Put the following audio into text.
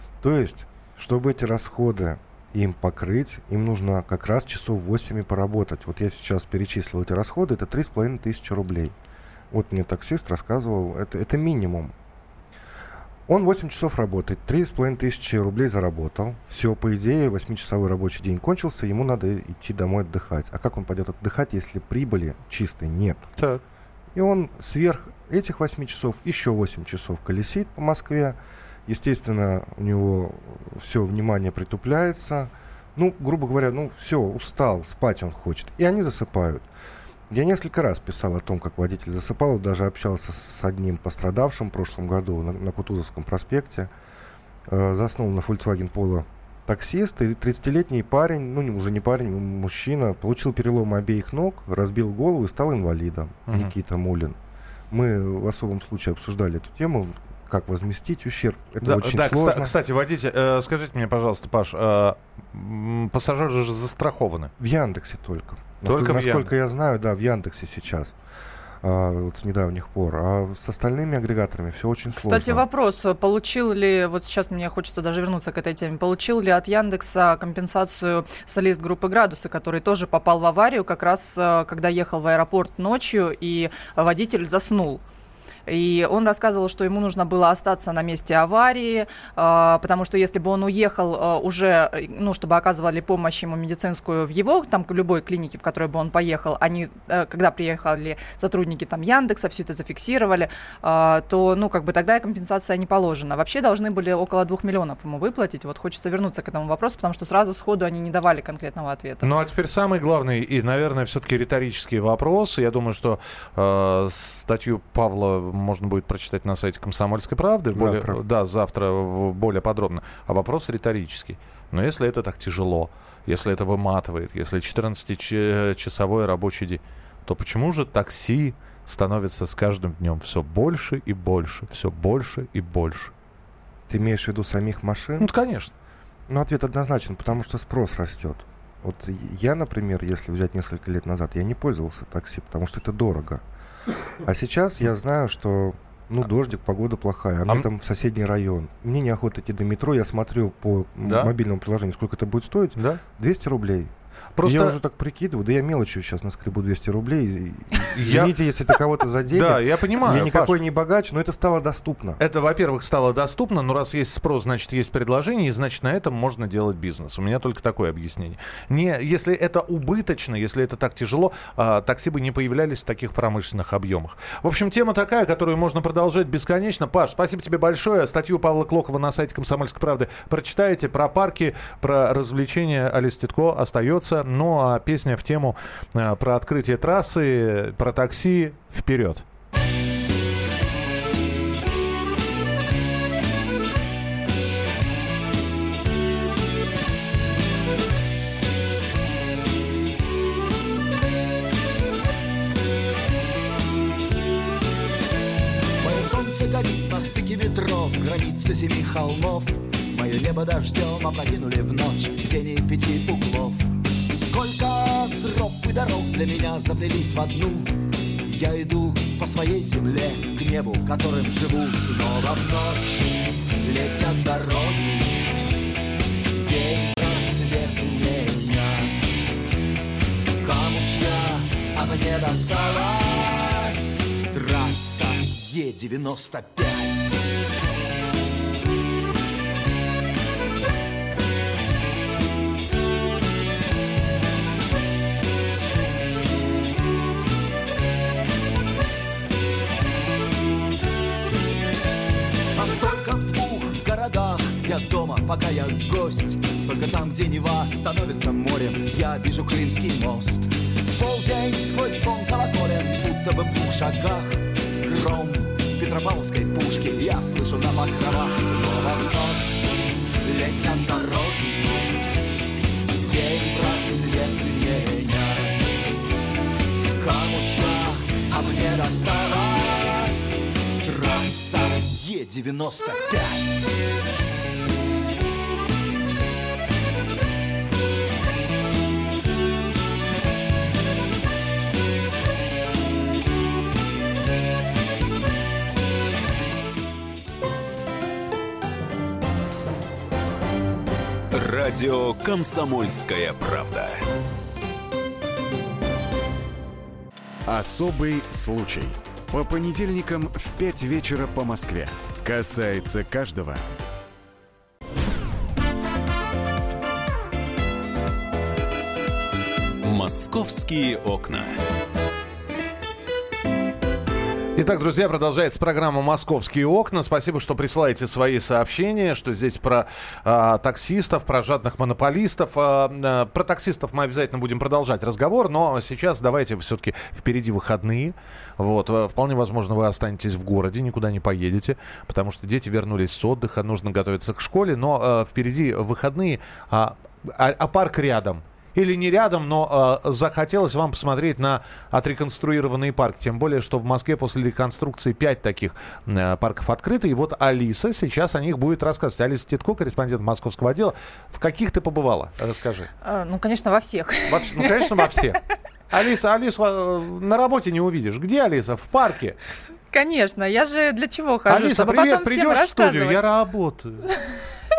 То есть, чтобы эти расходы им покрыть, им нужно как раз часов 8 поработать. Вот я сейчас перечислил эти расходы, это 3,5 тысячи рублей. Вот мне таксист рассказывал, это, это минимум. Он 8 часов работает, 3,5 тысячи рублей заработал. Все, по идее, 8-часовой рабочий день кончился, ему надо идти домой отдыхать. А как он пойдет отдыхать, если прибыли чистой нет? Так. И он сверх этих 8 часов еще 8 часов колесит по Москве. Естественно, у него все внимание притупляется. Ну, грубо говоря, ну все, устал, спать он хочет. И они засыпают. Я несколько раз писал о том, как водитель засыпал, даже общался с одним пострадавшим в прошлом году на, на Кутузовском проспекте. Э, заснул на Volkswagen Polo таксист, и 30-летний парень, ну не- уже не парень, мужчина, получил переломы обеих ног, разбил голову и стал инвалидом. Мгм. Никита Мулин. Мы в особом случае обсуждали эту тему, как возместить ущерб. Это Да, очень да, кста- сложно. кстати, водитель, э, скажите мне, пожалуйста, Паш, э, пассажиры же застрахованы. В Яндексе только. Только в Насколько я знаю, да, в Яндексе сейчас. а, вот с недавних пор. А с остальными агрегаторами все очень Кстати, сложно. вопрос, получил ли, вот сейчас мне хочется даже вернуться к этой теме, получил ли от Яндекса компенсацию солист группы «Градусы», который тоже попал в аварию как раз, э, когда ехал в аэропорт ночью, и водитель заснул. И он рассказывал, что ему нужно было остаться на месте аварии, а, потому что если бы он уехал а, уже, э, ну, чтобы оказывали помощь ему медицинскую в его, там, любой клинике, в которой бы он поехал, они, э, когда приехали сотрудники там Яндекса, все это зафиксировали, а, то, ну, как бы тогда компенсация не положена. Вообще должны были около двух миллионов ему выплатить. Вот хочется вернуться к этому вопросу, потому что сразу сходу они не давали конкретного ответа. Ну а теперь самый главный и, наверное, все-таки риторический вопрос. Я думаю, что э, статью Павла можно будет прочитать на сайте Комсомольской правды. более- Завтра. да, завтра более подробно. А вопрос риторический. Но если это так тяжело, если это выматывает, если 14-часовой рабочий день, то почему же такси становится с каждым днем все больше и больше, все больше и больше? Ты имеешь в виду самих машин? Ну, конечно. Ну, ответ однозначен, потому что спрос растет. Вот я, например, если взять несколько лет назад, я не пользовался такси, потому что это дорого. А сейчас я знаю, что ну, дождик, погода плохая, а, А мне там в соседний район. Мне неохота идти до метро, я смотрю по Да? мобильному приложению, сколько это будет стоить. Да? 200 рублей. Просто... Я уже так прикидываю, да я мелочью сейчас наскребу 200 рублей. Извините, если это кого-то заденет. Да, я понимаю. я никакой не богач, но это стало доступно. Это, во-первых, стало доступно, но раз есть спрос, значит, есть предложение, и значит, на этом можно делать бизнес. У меня только такое объяснение. Не, если это убыточно, если это так тяжело, а, такси бы не появлялись в таких промышленных объемах. В общем, тема такая, которую можно продолжать бесконечно. Паш, спасибо тебе большое. Статью Павла Клокова на сайте «Комсомольской правды» прочитаете. Про парки, про развлечения Алис Титко остается. Ну, а песня в тему а, про открытие трассы, про такси вперед. Границы семи холмов. Мое небо дождем опрокинули в ночь Тени пяти углов Сколько троп и дорог для меня заплелись в одну. Я иду по своей земле К небу, которым живу Снова в ночь летят дороги День рассвет менять Камучья, а мне досталась Трасса Е-95 я дома, пока я гость. Только там, где Нева становится морем. Я вижу Крымский мост. Полдень сквозь звон колоколен Будто бы в двух шагах. Гром Петропавловской пушки Я слышу на покровах. Снова ночь летят дороги. День просвет менять Камуча, а мне досталась Трасса Е-95 Радио «Комсомольская правда». Особый случай. По понедельникам в 5 вечера по Москве. Касается каждого. «Московские окна». Итак, друзья, продолжается программа «Московские окна». Спасибо, что присылаете свои сообщения, что здесь про а, таксистов, про жадных монополистов. А, а, про таксистов мы обязательно будем продолжать разговор, но сейчас давайте все-таки впереди выходные. Вот, а, вполне возможно, вы останетесь в городе, никуда не поедете, потому что дети вернулись с отдыха, нужно готовиться к школе, но а, впереди выходные, а, а, а парк рядом. Или не рядом, но э, захотелось вам посмотреть на отреконструированный парк. Тем более, что в Москве после реконструкции 5 таких э, парков открыты. И вот Алиса сейчас о них будет рассказывать. Алиса Титко, корреспондент московского отдела. В каких ты побывала? Расскажи. А, Ну, конечно, во всех. Во ну, конечно, во всех. Алиса, Алису э, на работе не увидишь. Где Алиса? В парке. Конечно, я же для чего хожу? Алиса, Чтобы привет, потом придешь в студию? Я работаю.